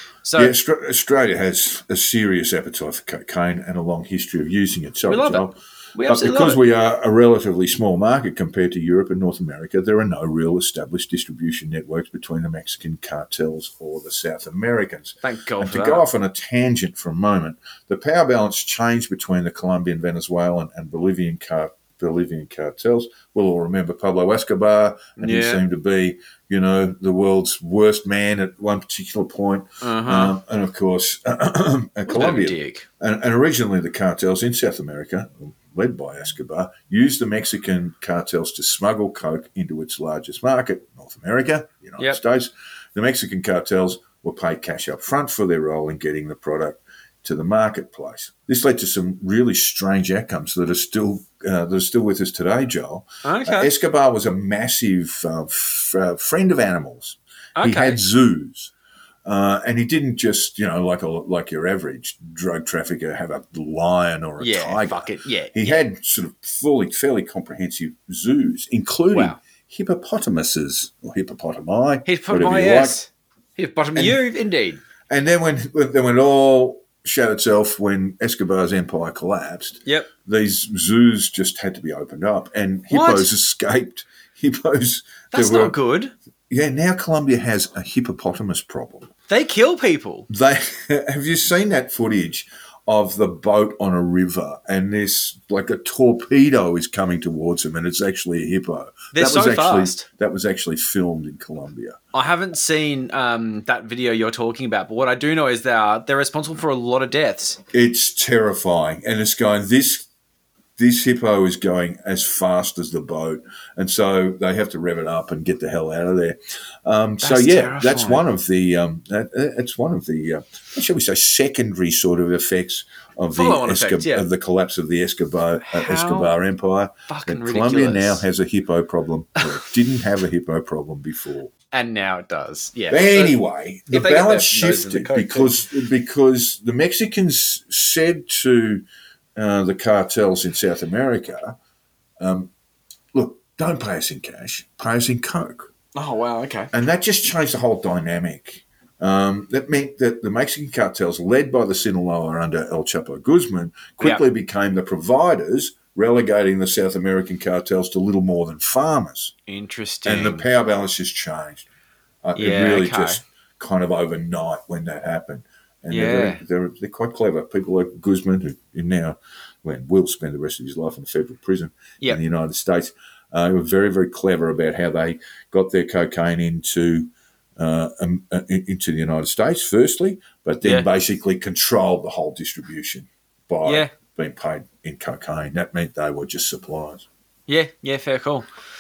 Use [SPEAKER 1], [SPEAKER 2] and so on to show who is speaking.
[SPEAKER 1] So
[SPEAKER 2] yeah, Australia has a serious appetite for cocaine and a long history of using it. Sorry,
[SPEAKER 1] We love
[SPEAKER 2] Joel.
[SPEAKER 1] it. We
[SPEAKER 2] But because we are a relatively small market compared to Europe and North America, there are no real established distribution networks between the Mexican cartels or the South Americans.
[SPEAKER 1] Thank God
[SPEAKER 2] And to
[SPEAKER 1] that.
[SPEAKER 2] go off on a tangent for a moment, the power balance changed between the Colombian, Venezuelan, and Bolivian car- Bolivian cartels. We'll all remember Pablo Escobar, and he seemed to be, you know, the world's worst man at one particular point.
[SPEAKER 1] Uh-huh.
[SPEAKER 2] Um, and of course,
[SPEAKER 1] Bit
[SPEAKER 2] Colombia. And, and originally, the cartels in South America, led by Escobar, used the Mexican cartels to smuggle coke into its largest market, North America, the United
[SPEAKER 1] Yep.
[SPEAKER 2] States. The Mexican cartels were paid cash up front for their role in getting the product to the marketplace. This led to some really strange outcomes that are still uh, that are still with us today, Joel.
[SPEAKER 1] Okay.
[SPEAKER 2] Uh, Escobar was a massive uh, f- uh, friend of animals. He had zoos. Uh, and he didn't just, you know, like a like your average drug trafficker, have a lion or a
[SPEAKER 1] yeah,
[SPEAKER 2] tiger.
[SPEAKER 1] fuck it. Yeah.
[SPEAKER 2] He had sort of fully, fairly comprehensive zoos, including
[SPEAKER 1] Wow.
[SPEAKER 2] hippopotamuses or hippopotami.
[SPEAKER 1] He's put
[SPEAKER 2] whatever
[SPEAKER 1] my
[SPEAKER 2] you
[SPEAKER 1] yes. He's bottom
[SPEAKER 2] And-
[SPEAKER 1] you, indeed.
[SPEAKER 2] And then when then when it all showed itself when Escobar's empire collapsed,
[SPEAKER 1] Yep.
[SPEAKER 2] these zoos just had to be opened up, and
[SPEAKER 1] What?
[SPEAKER 2] hippos escaped. Hippos.
[SPEAKER 1] That's
[SPEAKER 2] were-
[SPEAKER 1] not good.
[SPEAKER 2] Yeah, now Colombia has a hippopotamus problem.
[SPEAKER 1] They kill people.
[SPEAKER 2] They have you seen that footage of the boat on a river, and this like a torpedo is coming towards them, and it's actually a hippo.
[SPEAKER 1] They're
[SPEAKER 2] that
[SPEAKER 1] so
[SPEAKER 2] was actually
[SPEAKER 1] fast.
[SPEAKER 2] that was actually filmed in Colombia.
[SPEAKER 1] I haven't seen um, that video you're talking about, but what I do know is they are they're responsible for a lot of deaths.
[SPEAKER 2] It's terrifying, and it's going this. This hippo is going as fast as the boat, and so they have to rev it up and get the hell out of there. Um, so
[SPEAKER 1] That's
[SPEAKER 2] yeah, that's one of the um, that, it's one of the uh, shall we say secondary sort of effects of the
[SPEAKER 1] effect, yeah.
[SPEAKER 2] of the collapse of the Escobar uh, Escobar Empire.
[SPEAKER 1] fucking
[SPEAKER 2] Colombia now has a hippo problem. didn't have a hippo problem before.
[SPEAKER 1] And now it does. Yeah.
[SPEAKER 2] But anyway, the
[SPEAKER 1] they get
[SPEAKER 2] balance
[SPEAKER 1] their nose in the
[SPEAKER 2] shifted
[SPEAKER 1] coke,
[SPEAKER 2] because because the Mexicans said to uh, the cartels in South America, um, "Look, don't pay us in cash, pay us in coke,"
[SPEAKER 1] oh wow. Okay.
[SPEAKER 2] and that just changed the whole dynamic. Um, that meant that the Mexican cartels, led by the Sinaloa under El Chapo Guzman, quickly became the providers, relegating the South American cartels to little more than farmers
[SPEAKER 1] Interesting.
[SPEAKER 2] and the power balance just changed. Uh,
[SPEAKER 1] Yeah,
[SPEAKER 2] it really
[SPEAKER 1] okay.
[SPEAKER 2] just kind of overnight when that happened. And
[SPEAKER 1] Yeah.
[SPEAKER 2] they're, very, they're they're quite clever. People like Guzman, who who now when will spend the rest of his life in a federal prison
[SPEAKER 1] Yep.
[SPEAKER 2] in the United States, uh, were very very clever about how they got their cocaine into. Uh, um, uh, into the United States, firstly, but then
[SPEAKER 1] Yeah.
[SPEAKER 2] basically controlled the whole distribution by
[SPEAKER 1] Yeah.
[SPEAKER 2] being paid in cocaine. That meant they were just suppliers.
[SPEAKER 1] Yeah, yeah, fair call.